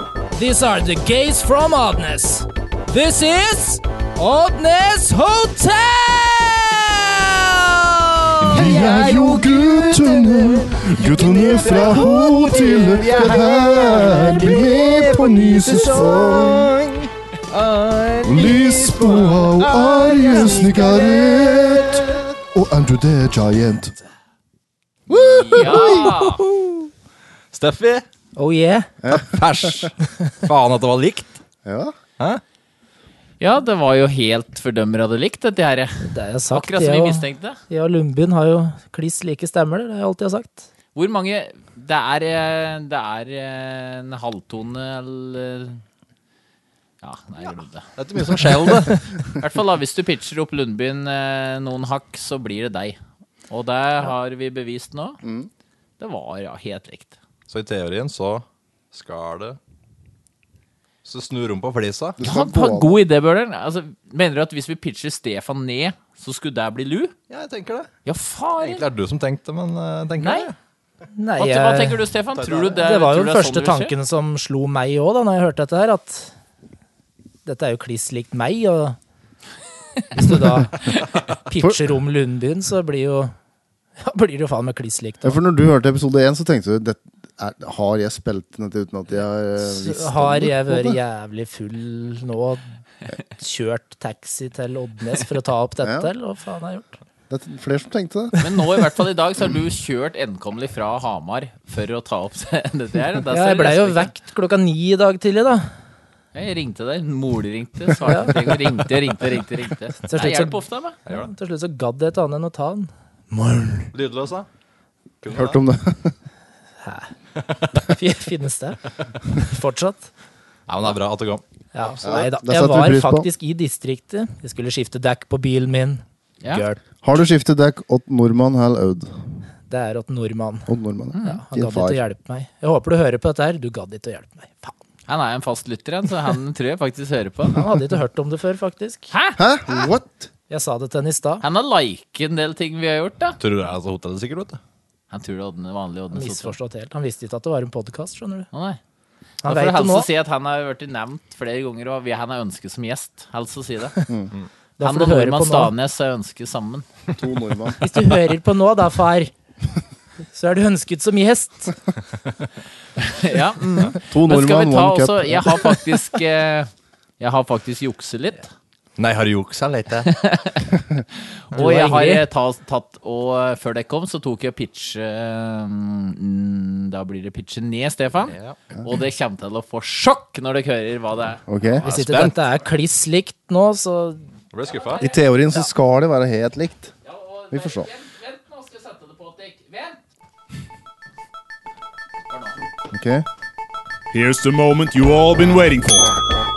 These are the gays from Oddness. This is Oddness Hotel! Vi er jo guttene, guttene fra hotellet. Det er her vi er på ny sesong. Lisboa og Arje Snikarett. Og Andrew the Giant. Ja! Stuffy. Oh yeah. Pers. Faen at det var likt. Ja. Ja, det var jo helt fordømmer hadde likt dette her. Det har jeg sagt. Akkurat som jeg vi og- mistenkte. Jeg og Lundbyen har jo kliss like stemmer, det har jeg alltid har sagt. Hvor mange Det er, eh, det er eh, en halvtone eller Ja, nei, jeg glemte det. Det er ikke mye som skjer om det. I hvert fall da, hvis du pitcher opp Lundbyen eh, noen hakk, så blir det deg. Og det har vi bevist nå. Det var ja, helt likt. Så i teorien så skal det Så snur om på flisa. Det Ja, skal gå god, an. god idé, Bøhler. Altså, mener du at hvis vi pitcher Stefan ned, så skulle det bli Lu? Ja, jeg tenker det. Ja, faren! Egentlig er det du som tenkte det, men eh, tenker Nei. det. Nei, Hva, hva jeg, tenker du, Stefan? Tror du det, det var jo den tror du det er første sånn det vil skje? tanken som slo meg òg, da når jeg hørte dette her, at dette er jo kliss likt meg, og hvis du da pitcher om Lundbyen, så blir jo ja, blir det jo faen meg kliss likt. Ja, for når du hørte episode én, så tenkte du det er, Har jeg spilt inn dette uten at jeg har eh, visst Så om har det, jeg på en vært måte? jævlig full nå og kjørt taxi til Oddnes for å ta opp dette, Ja. eller hva faen har jeg gjort? Det er flere som tenkte det. Men nå i hvert fall i dag så har du kjørt endkommelig fra Hamar for å ta opp dette her. og da Ja, ser jeg du blei jo respekten. vekt klokka ni i dag tidlig, da. Jeg ringte deg. Mor di ringte, svarte ikke, ringte, ringte, ringte. ringte. slutt Jeg så- hjelper ofte meg. Jeg gjør det. Til slutt så gadd jeg et annet enn å ta den. Lydløs, da. Kunne det. Hørt om det. Finnes det? Fortsatt? Ja, men det er bra at det kom. Ja, Absolutt. nei da. Det Jeg setter vi var pris på. faktisk i distriktet. Jeg skulle skifte dekk på bilen min. Ja. Gøl. Har du skiftet dekk åt nordmann hal aud? Det er åt nordmann. Åt nordmann. Ja, han Din gadd ikke å far. hjelpe meg. Jeg håper du hører på dette her. Du gadd ikke å hjelpe meg. Faen. Han er en fast lytter, han, så han tror jeg faktisk hører på. Han hadde ikke hørt om det før, faktisk. Hæ? What? Jeg sa det til han i stad. Han har liket en del ting vi har gjort, da. Tror du det er altså hotellet sikkert, vet du. Han tror det er den vanlige Han Oddnes Hotel. Misforstått helt. Han visste ikke at det var en podkast, skjønner du. Å, nei. Da Han får veit du det nå. helst si at han har vært nevnt flere ganger, og vi- han er ønsket som gjest. Helst å si det. Da Han får og du høre nordmann på nå. Stavnes er ønsket sammen. To nordmann. Hvis du hører på nå da, far, så er du ønsket som gjest. Ja, mm. To Men skal nordmann, vi ta one også cup. Jeg har faktisk eh, Jeg har faktisk jukset litt. Nei, har du juksa litt? Og Du er jeg har ivrig. eh, ta, tatt Og eh, før dere kom, så tok jeg pitch eh, mm, Da blir det pitchet ned, Stefan. Ja. Og det kommer til å få sjokk når dere hører hva det er. Ok. Hvis ikke dette er kliss likt nå, så Ble skuffa? I teorien så skal det være helt likt. Vi får se. Vent, vent, nå skal jeg sette det på, Dick. Vent! Ok? Here's the moment you all been waiting for.